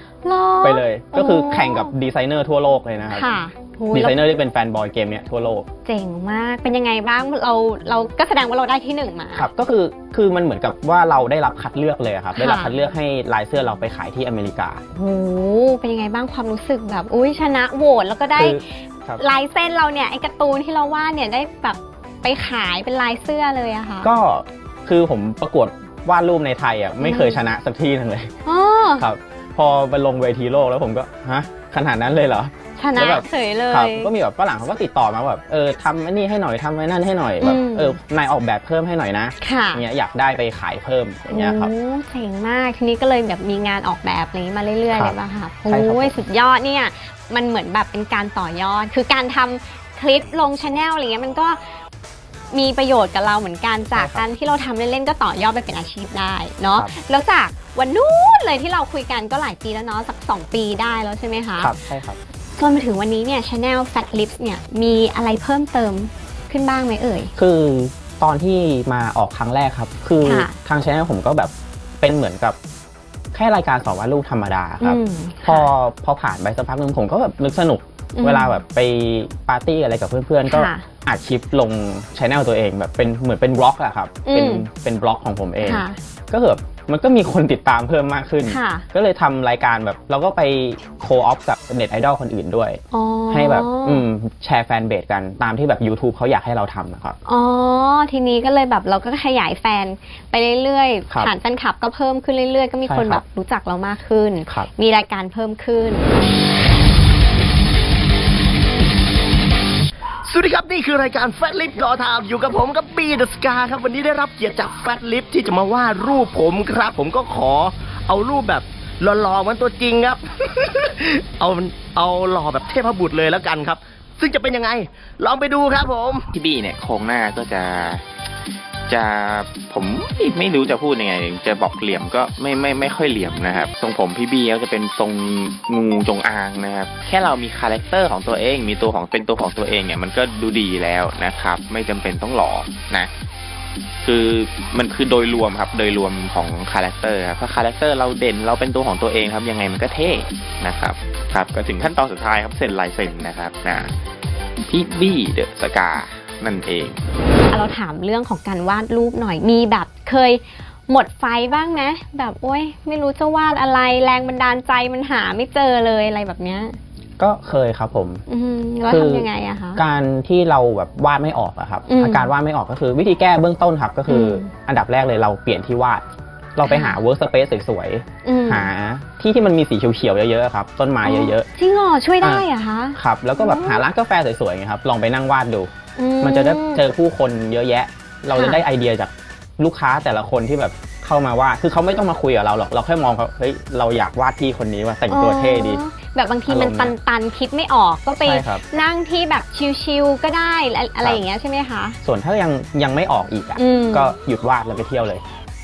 หรอไปเลย ก็คือโแข่งกับดีไซเนอร์ทั่วโลกเลยนะครับ ค่ะโห ดีไซเนอแล้วร์ที่เป็นแฟนบอยเกมเนี้ยทั่วโลก เจ๋งมากเป็นยังไงบ้างเราเราก็แสดงว่าเราได้ที่หนึ่งมาครับก็คือคือมันเหมือนกับว่าเราได้รับคัดเลือกเลยครับค่ะได้รับคัดเลือกให้ลายเสื้อเราไปขายที่อเมริกาโหเป็นยังไงบ้างความรู้สึกแบบอุ้ยชนะโหวตแล้วก็ได้คือครับลายเส้นเราเนี่ยไอ้การ์ตูนที่เราวาดเนี่ยได้แบบไปขายเป็นลายเสื้อเลยอะค่ะก็คือผมประกวดวาดรูปในไทยอะไม่เคยชนะสักที่หนึงเลยอ๋อครับ พอไปลงเวทีโลกแล้วผมก็ฮะขนาดนั้นเลยเหรอ ชนะแล้วแบบเฉยเลครับย ก็มีแบบฝรั่งเขาก็ติดต่อมาแบบเออทำอันนี้ให้หน่อยทำไอ้นั่นให้หน่อยแบบอืม เออนายออกแบบเพิ่มให้หน่อยนะค่ะอย่างเงี้ยอยากได้ไปขายเพิ่มอย่างเงี้ยครับ โอ้เจ๋งมากทีนี้ก็เลยแบบมีงานออกแบบอะไรอย่างนี้มาเรื่อยๆคเลรับยป่ะคะใช่ครับโอ้ยผม สุดยอดเนี่ยมันเหมือนแบบเป็นการต่อยอด คือการทำคลิปลงชาแนลอะไรเงี้ยมันก็มีประโยชน์กับเราเหมือนกันจากการที่เราทำเล่นๆก็ต่อยอดไปเป็นอาชีพได้เนาะครับแล้วจากวันนู้นเลยที่เราคุยกันก็หลายปีแล้วเนาะสัก 2 ปีได้แล้วใช่ไหมคะ ครับใช่ครับ จนมาถึงวันนี้เนี่ยชาแนล Fat Lips เนี่ยมีอะไรเพิ่มเติมขึ้นบ้างไหมเอ่ย คือตอนที่มาออกครั้งแรกครับ คือค่ะทางช anel ผมก็แบบเป็นเหมือนกับแค่รายการสอนวาดรูปธรรมดาครับ อืมพอพอผ่านไปสักพักหนึ่งผมก็แบบนึกสนุกอืม เวลาแบบไปปาร์ตี้อะไรกับเพื่อนๆ ก็ค่ะอัดคลิปลงช anel ตัวเองแบบเป็นเหมือนเป็นบล็อกอะครับ เป็นอืมเป็นบล็อกของผมเองค่ะก็คือแบบมันก็มีคนติดตามเพิ่มมากขึ้นค่ะก็เลยทำรายการแบบเราก็ไปโคออฟกับเน็ตไอดอลคนอื่นด้วยอ๋อให้แบบอืมแชร์แฟนเบสกันตามที่แบบ YouTube เขาอยากให้เราทำนะครับ อ๋อ ทีนี้ก็เลยแบบเราก็ขยายแฟนไปเรื่อยครับๆฐานแฟนคลับก็เพิ่มขึ้นเรื่อยๆ ก็มีคนใช่คแบรับบรู้จักเรามากขึ้นครับมีรายการเพิ่มขึ้น สวัสดีครับ นี่คือรายการ Fat Lip รอทามอยู่กับผมกับปีเดอะสกาครับ วันนี้ได้รับเกียรติจาก Fat Lip ที่จะมาวาดรูปผมครับ ผมก็ขอเอารูปแบบหล่อๆเหมันตัวจริงครับ เอาเอาหล่อแบบเทพบุตรเลยแล้วกันครับ ซึ่งจะเป็นยังไง ลองไปดูครับผม พี่บี้เนี่ยโครงหน้าก็จะ จะผมไม่รู้จะพูดยังไง จะบอกเหลี่ยมก็ไม่ไม่ไม่ค่อยเหลี่ยมนะครับทรงผมพี่บี้ก็จะเป็นทรงงูจงอางนะครับ แค่เรามีคาแรคเตอร์ของตัวเองมีตัวของเป็นตัวของตัวเองเนี่ยมันก็ดูดีแล้วนะครับ ไม่จำเป็นต้องหล่อนะคือมันคือโดยรวมครับ โดยรวมของคาแรคเตอร์ครับถ้าคาแรคเตอร์เราเด่นเราเป็นตัวของตัวเองครับ ยังไงมันก็เท่นะครับ ครับ ก็ถึงขั้นตอนสุดท้ายครับเซ็นลายเซ็นนะครับนะพี่บี้เดอะสกานั่นเอง เราถามเรื่องของการวาดรูปหน่อยมีแบบเคยหมดไฟบ้างไหมแบบโอ๊ยไม่รู้จะวาดอะไรแรงบันดาลใจมันหาไม่เจอเลยอะไรแบบเนี้ยก็เคยครับผมอืมแล้วคือทำยังไงอะคะการที่เราแบบวาดไม่ออกอะครับอืมอาการวาดไม่ออกก็คือ วิธีแก้เบื้องต้นครับก็คืออมอันดับแรกเลยเราเปลี่ยนที่วาด เราไปหา work space สวยอืมๆหาที่ที่มันมีสีเขียวๆเยอะๆครับต้นไม้เยอะจริงเหรอช่วยได้เหรอะคะๆครับแล้วก็แบบอ๋อหาร้านกาแฟสวยๆไงครับลองไปนั่งวาดดูอื มันจะได้เจอผู้คนเยอะแยะ เราจะค่ะได้ไอเดียจากลูกค้าแต่ละคนที่แบบเข้ามาวาดคือเขาไม่ต้องมาคุยกับเราหรอก เราแค่มองเขาเฮ้ย เราอยากวาดพี่คนนี้ว่าแต่งตัวเท่ดีอ๋อแบบบางทีมันอารมณ์ตันั้นนตันๆคิดไม่ออกก็ไปใช่ครับนั่งที่แบบชิลๆก็ได้อะไรอะไรครับอย่างเงี้ยใช่ไหมคะ ส่วนถ้ายังยังไม่ออกอีกอะอืมก็หยุดวาดแล้วไปเที่ยวเลย